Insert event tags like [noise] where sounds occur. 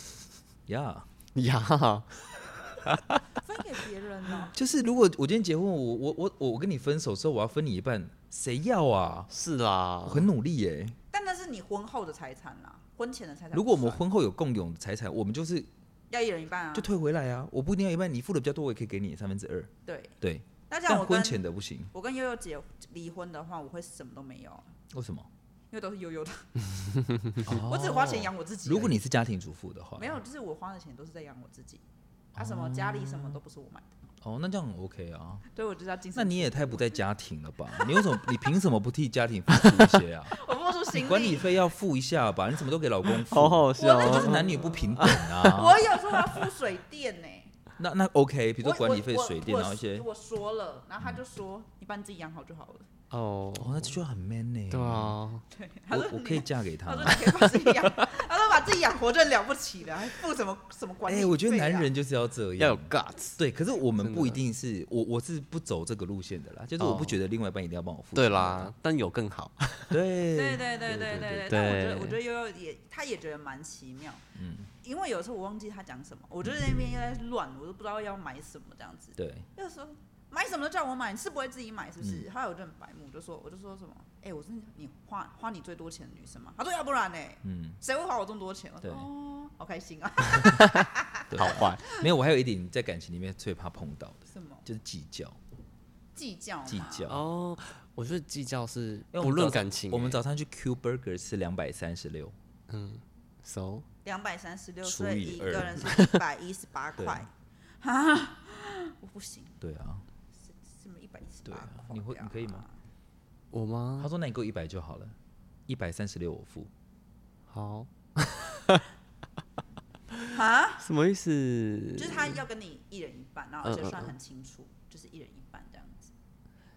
[laughs] 呀。呀，分给别人啊呢、 [laughs] 就是如果我今天结婚，我我我我跟你分手之后，我要分你一半，谁要啊？是啦我，很努力耶、但那是你婚后的财产啦，婚前的财产不算。如果我们婚后有共有财产，我们就是要一人一半啊，就退回来啊，我不一定要一半，你付的比较多，我也可以给你三分之二。对。对，那这样但我婚跟前的不行，我跟悠悠姐离婚的话，我会什么都没有， [laughs] 为什么？因为都是悠悠的，哦我只花钱。养我自己而已。如果你是家庭主妇的话，没有，就是我花的钱都是在养我自己，啊，什么家里什么都不是我买的，哦，那这样很 OK 啊。对我就是要精神。那你也太不在家庭了吧？你为什么？你凭什么不替家庭付出一些 [laughs] 啊？我付出心管理力，费要付一下吧？你怎么都给老公 [laughs] 付？好好笑我那这哦是男女不平等啊。 [laughs] 我有时候要付水电呢、那那 OK，比比如说管理费、水电，然后啊一些，嗯我说了，然后他就说你把你自己养好就好了。哦，哦，那这就很 man 呢。对，啊，对，他说我我你可以嫁给他他说吗你。可以把自己 [laughs] 养，他说把自己养活着了不起了，还付什么什么管理费哎，啊、我觉得男人就是要这样，要有 guts。对，可是我们真的哦不一定是我，我是不走这个路线的啦，就是我不觉得另外一半一定要帮我付出。对啦，，但有更好。对，对对对对对对对但我觉得对我觉得悠悠也，他也觉得蛮奇妙。嗯因为有时候我忘记他讲什么，我就在那边又在乱，我都不知道要买什么这样子。对那时候买什么都叫我买，你是不会自己买是不嗯是？后来我就很白目，就说我就说什么，哎、我是你花花你最多钱的女生嘛。他说要不然呢、嗯，谁会花我这么多钱？我对说哦，好开心啊，对好 [laughs] 坏，没有，我还有一点在感情里面最怕碰到的，什么就是计较，计较嘛计较。哦，我觉得计较是因为我不们论早上感情欸、我们早上去 Q Burger 吃两百三十六，熟两百三十六，除所以以一个二人是一百一十八对块啊，我不行，对啊，什么一百一十对八啊块、你会你可以吗？我吗他？说那你给我一百就好了，一百三十六我付， [laughs] 好，啊，什么意思？就是他要跟你一人一半，然后而且嗯嗯算很清楚，就是一人一半这样子。